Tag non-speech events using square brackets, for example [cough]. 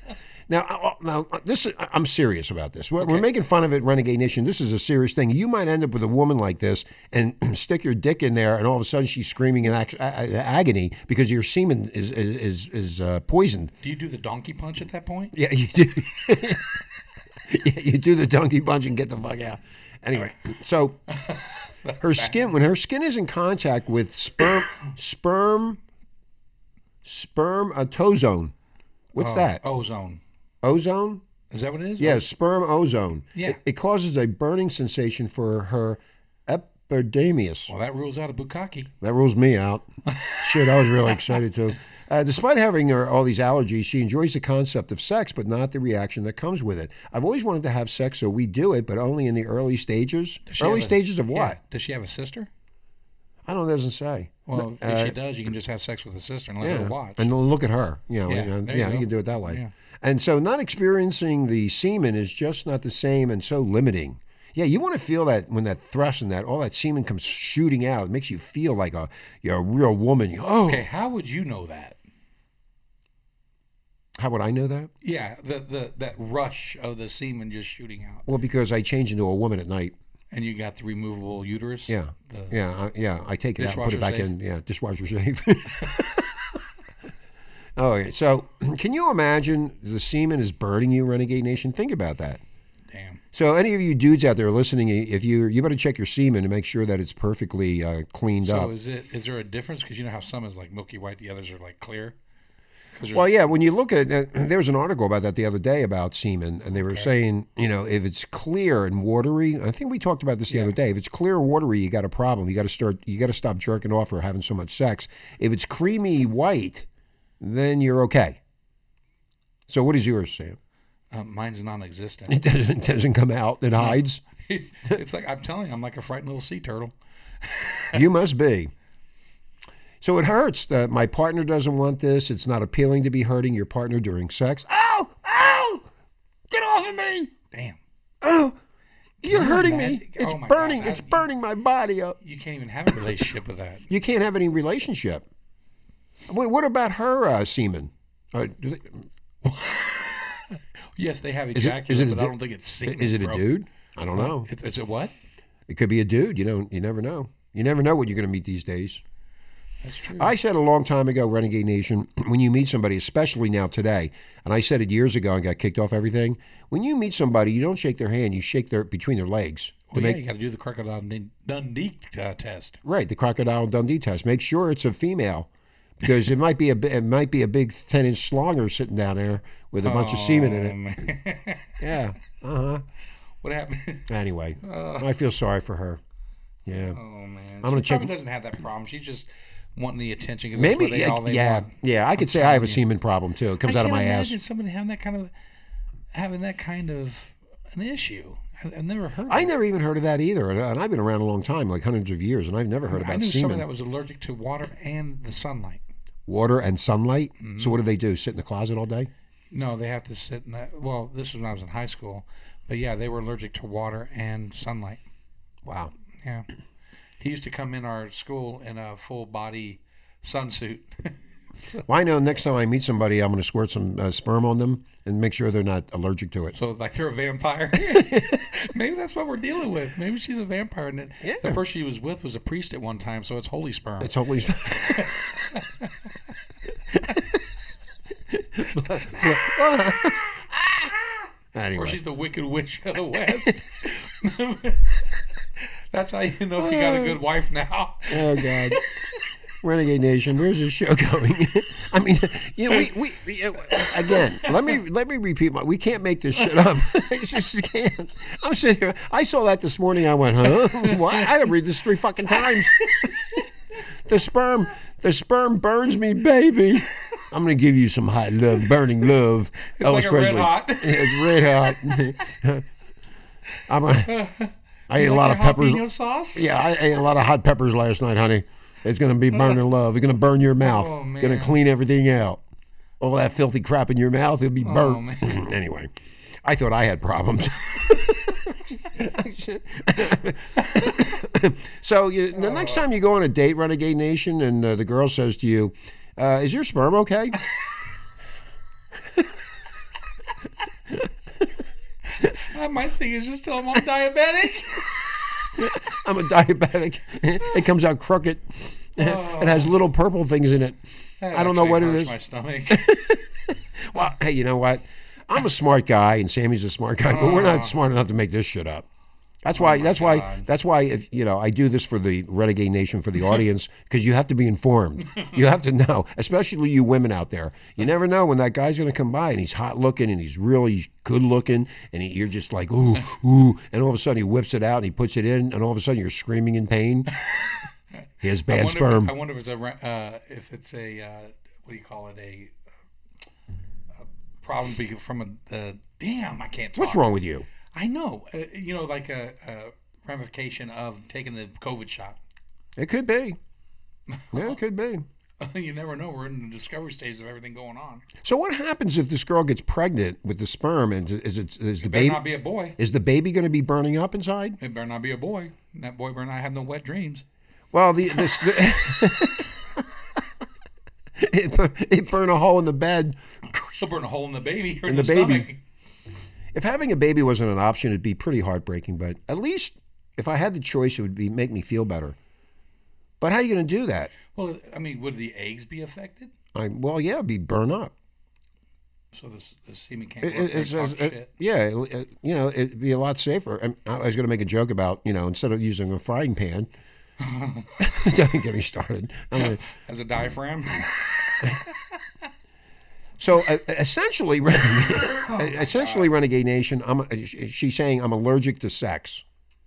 now, I- I- now, uh, this is, I- I'm serious about this. We're, we're making fun of it, Renegade Nation. This is a serious thing. You might end up with a woman like this and [clears throat] stick your dick in there, and all of a sudden she's screaming in ac- a- a- agony because your semen is is is, is uh, poisoned. Do you do the donkey punch at that point? Yeah, you do. [laughs] yeah, you do the donkey punch and get the fuck out. Anyway, so her skin when her skin is in contact with sperm sperm spermatozone. What's Oh. that? Ozone. Ozone? Is that what it is? Yeah, sperm ozone. Yeah. It, it causes a burning sensation for her epidermis. Well, that rules out a bukkake. That rules me out. Shit, I was really excited too. Uh, despite having her, all these allergies, she enjoys the concept of sex, but not the reaction that comes with it. I've always wanted to have sex, so we do it, but only in the early stages. Does she Early have a- stages of yeah. what? Does she have a sister? I don't. It doesn't say. Well, if uh, she does, you can just have sex with a sister and let yeah, her watch. and then look at her. You know, Yeah, you know, there you yeah, you, go. can do it that way. Yeah. And so, not experiencing the semen is just not the same, and so limiting. Yeah, you want to feel that when that thrust and that all that semen comes shooting out, it makes you feel like a you're a real woman. You- oh, okay, how would you know that? how would I know that? Yeah, the, the that rush of the semen just shooting out, Well, because I change into a woman at night. and you got the removable uterus. Yeah, The, yeah, I, yeah. I take it out and put Dishwasher it back safe? in. Yeah, dishwasher safe. [laughs] All right. So, [clears throat] can you imagine the semen is burning you, Renegade Nation? Think about that. Damn. So, any of you dudes out there listening, if you you better check your semen to make sure that it's perfectly uh, cleaned So up. is it is there a difference? Because you know how some is like milky white, the others are like clear. 'Cause there's- Well, yeah, when you look at uh, there was an article about that the other day about semen, and they were saying, you know, if it's clear and watery, I think we talked about this the other day. If it's clear and watery, you got a problem. You got to start. You got to stop jerking off or having so much sex. If it's creamy white, then you're okay. So what is yours, Sam? [laughs] uh, mine's non-existent. It doesn't, doesn't come out. It [laughs] hides. it's like I'm telling you, I'm like a frightened little sea turtle. you must be. So it hurts that my partner doesn't want this. It's not appealing to be hurting your partner during sex. Ah, Ow! Ow! Get off of me! Damn, Oh, you're you hurting me. imagine- It's oh my God, burning. that- it's burning my body up. you can't even have a relationship with that. You can't have any relationship. Wait, what about her uh, semen? Uh, do they, Yes, they have is, it, ejaculate, is it a but du- I don't think it's semen. Is it a bro. dude? I don't know. It's, it's a what? It could be a dude. You don't. You never know. You never know what you're going to meet these days. That's true. I said a long time ago, Renegade Nation, [clears throat] when you meet somebody, especially now today, and I said it years ago and got kicked off everything. When you meet somebody, you don't shake their hand; you shake their between their legs. well, yeah, you got to do the crocodile Dun- Dundee uh, test. Right, the crocodile Dundee test. Make sure it's a female, because it might be a bi- it might be a big ten inch slonger sitting down there with a bunch of semen Oh, in it. Yeah. What happened? [laughs] Anyway, I feel sorry for her. Yeah. Oh man, gonna she check- Probably doesn't have that problem. She's just wanting the attention. Cause Maybe. that's what they, yeah, all they yeah, Want. yeah, I could say I have a semen problem too. It comes I out of can't my imagine ass. somebody having that kind of having that kind of an issue. I, I've never heard. Of I it. never even heard of that either, and- and I've been around a long time, like hundreds of years, and I've never heard I about knew semen, somebody that was allergic to water and the sunlight. water, and sunlight. Mm-hmm. So what do they do? Sit in the closet all day? No, they have to sit in that. Well, this is when I was in high school, but yeah, they were allergic to water and sunlight. Wow. Yeah, he used to come in our school in a full body sunsuit. [laughs] Well, I know next time I meet somebody, I'm going to squirt some uh, sperm on them and make sure they're not allergic to it. So like they're a vampire. [laughs] Maybe that's what we're dealing with. Maybe she's a vampire, and it, the person she was with was a priest at one time. So it's holy sperm. It's holy. Anyway. Or she's the Wicked Witch [laughs] of the West. [laughs] That's how you know if you got a Uh. good wife now. Oh God. Renegade Nation, where's this show [laughs] going? I mean, you know, we, we, we uh, again. Let me let me repeat my. We can't make this shit up. [laughs] I just can't. I'm sitting here. I saw that this morning. I went, huh? Why? I had to read this three fucking times. the sperm, the sperm burns me, baby. I'm gonna give you some hot love, burning love. It's like a [laughs] red hot. it's red hot. [laughs] I'm a, I ate a lot of Your peppers. jalapeno sauce. Yeah, I ate a lot of hot peppers last night, honey. It's gonna be burning love. It's gonna burn your mouth. Oh, man. Gonna clean everything out. All that filthy crap in your mouth, it'll be burnt. Oh, man. [clears throat] anyway, I thought I had problems. [laughs] so you, Oh. the next time you go on a date, Renegade Nation, and uh, the girl says to you, uh, "Is your sperm okay?" [laughs] Uh, My thing is just tell them I'm [laughs] diabetic. I'm a diabetic. [laughs] it comes out crooked. [laughs] it Oh. has little purple things in it. That I don't know actually what it hurts is. My [laughs] stomach. Well, hey, you know what? I'm a smart guy, and Sammy's a smart guy, but we're Oh. not smart enough to make this shit up. That's why. that's why. That's why. If you know, I do this for the Renegade Nation, for the [laughs] audience, because you have to be informed. You have to know, especially you women out there. You never know when that guy's going to come by, and he's hot looking, and he's really good looking, and he, you're just like, ooh, ooh, and all of a sudden he whips it out and he puts it in, and all of a sudden you're screaming in pain. He has [laughs] I bad wonder if it- sperm. I wonder if it's a re- uh, if it's a uh, what do you call it a, a problem be- from a uh, damn I can't talk. What's wrong with you? I know uh, you know like a, a ramification of taking the COVID shot. [laughs] It could be. Yeah, it could be. you never know. We're in the discovery stage of everything going on. So what happens if this girl gets pregnant with the sperm? And is it is the Better baby not be a boy. is the baby going to be burning up inside? It better not be a boy. That boy better not have no wet dreams. Well, the this the, [laughs] it, bur- it burn a hole in the bed. He'll burn a hole in the baby or In in the the, baby. stomach. If having a baby wasn't an option, it'd be pretty heartbreaking. But at least if I had the choice, it would be make me feel better. But how are you going to do that? Well, I mean, would the eggs be affected? I, well, yeah, it'd be burn up. So the, the semen can't. It- go it- up there and it's- talk it's- shit. it- yeah, it- it- you know, it'd be a lot safer. And I was going to make a joke about, you know, instead of using a frying pan. [laughs] Don't get me started. I'm gonna- as a diaphragm. [laughs] so uh, essentially, [laughs] Oh Renegade, essentially, Renegade Nation. I'm. uh, sh- She's saying I'm allergic to sex.